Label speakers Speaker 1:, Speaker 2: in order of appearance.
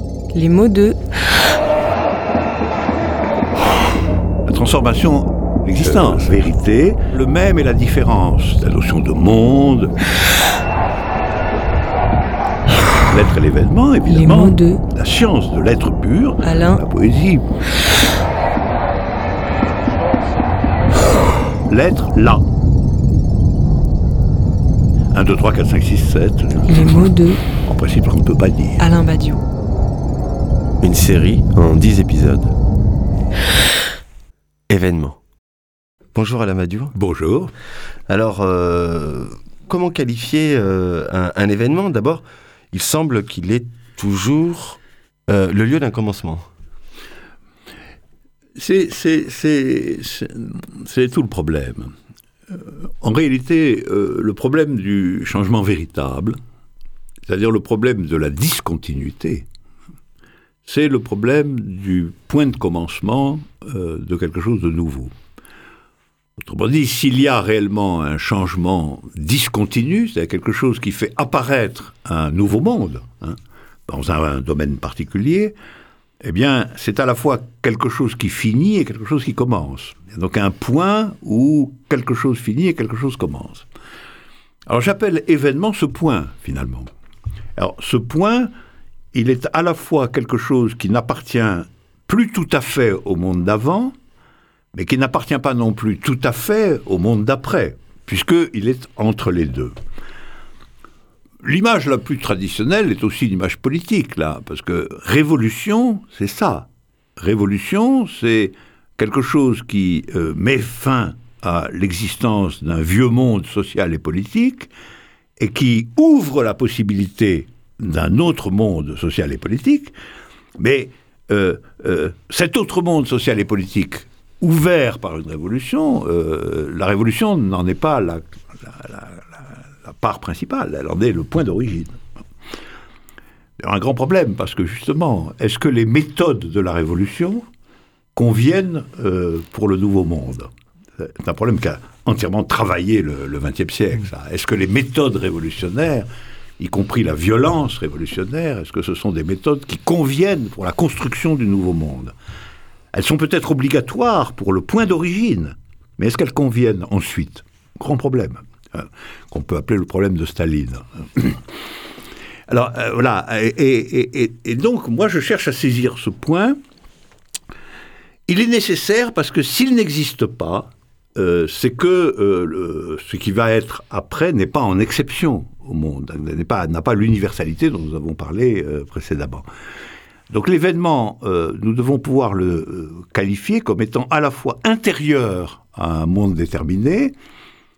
Speaker 1: Les mots de.
Speaker 2: La transformation l'existence, vérité, le même et la différence, la notion de monde. L'être et l'événement, évidemment.
Speaker 1: Les mots de.
Speaker 2: La science de l'être pur.
Speaker 1: Alain.
Speaker 2: La poésie. L'être là. 1, 2, 3, 4, 5, 6, 7.
Speaker 1: Les mots de.
Speaker 2: En principe, on ne peut pas dire.
Speaker 1: Alain Badiou.
Speaker 3: Une série en 10 épisodes. Événement. Bonjour Alain Badiou.
Speaker 2: Bonjour.
Speaker 3: Alors, euh, comment qualifier euh, un, un événement? D'abord, il semble qu'il est toujours euh, le lieu d'un commencement.
Speaker 2: C'est c'est- c'est- c'est- c'est tout le problème. Euh, en réalité, euh, le problème du changement véritable, c'est-à-dire le problème de la discontinuité, c'est le problème du point de commencement euh, de quelque chose de nouveau. Autrement dit, s'il y a réellement un changement discontinu, c'est-à-dire quelque chose qui fait apparaître un nouveau monde hein, dans un, un domaine particulier, eh bien, c'est à la fois quelque chose qui finit et quelque chose qui commence. Donc un point où quelque chose finit et quelque chose commence. Alors j'appelle événement ce point, finalement. Alors ce point, il est à la fois quelque chose qui n'appartient plus tout à fait au monde d'avant, mais qui n'appartient pas non plus tout à fait au monde d'après, puisqu'il est entre les deux. L'image la plus traditionnelle est aussi l'image politique, là, parce que révolution, c'est ça. Révolution, c'est quelque chose qui euh, met fin à l'existence d'un vieux monde social et politique et qui ouvre la possibilité d'un autre monde social et politique, mais euh, euh, cet autre monde social et politique ouvert par une révolution, la révolution n'en est pas la- la part principale, elle en est le point d'origine. Un grand problème, parce que justement, est-ce que les méthodes de la révolution conviennent euh, pour le nouveau monde? C'est un problème qui a entièrement travaillé le XXe siècle. Est-ce que les méthodes révolutionnaires, y compris la violence révolutionnaire, est-ce que ce sont des méthodes qui conviennent pour la construction du nouveau monde? Elles sont peut-être obligatoires pour le point d'origine, mais est-ce qu'elles conviennent ensuite? Grand problème, qu'on peut appeler le problème de Staline. Alors euh, voilà, et, donc moi je cherche à saisir ce point. Il est nécessaire parce que s'il n'existe pas, euh, c'est que euh, ce qui va être après n'est pas en exception au monde, pas- n'a pas l'universalité dont nous avons parlé précédemment. Donc l'événement, nous devons pouvoir le qualifier comme étant à la fois intérieur à un monde déterminé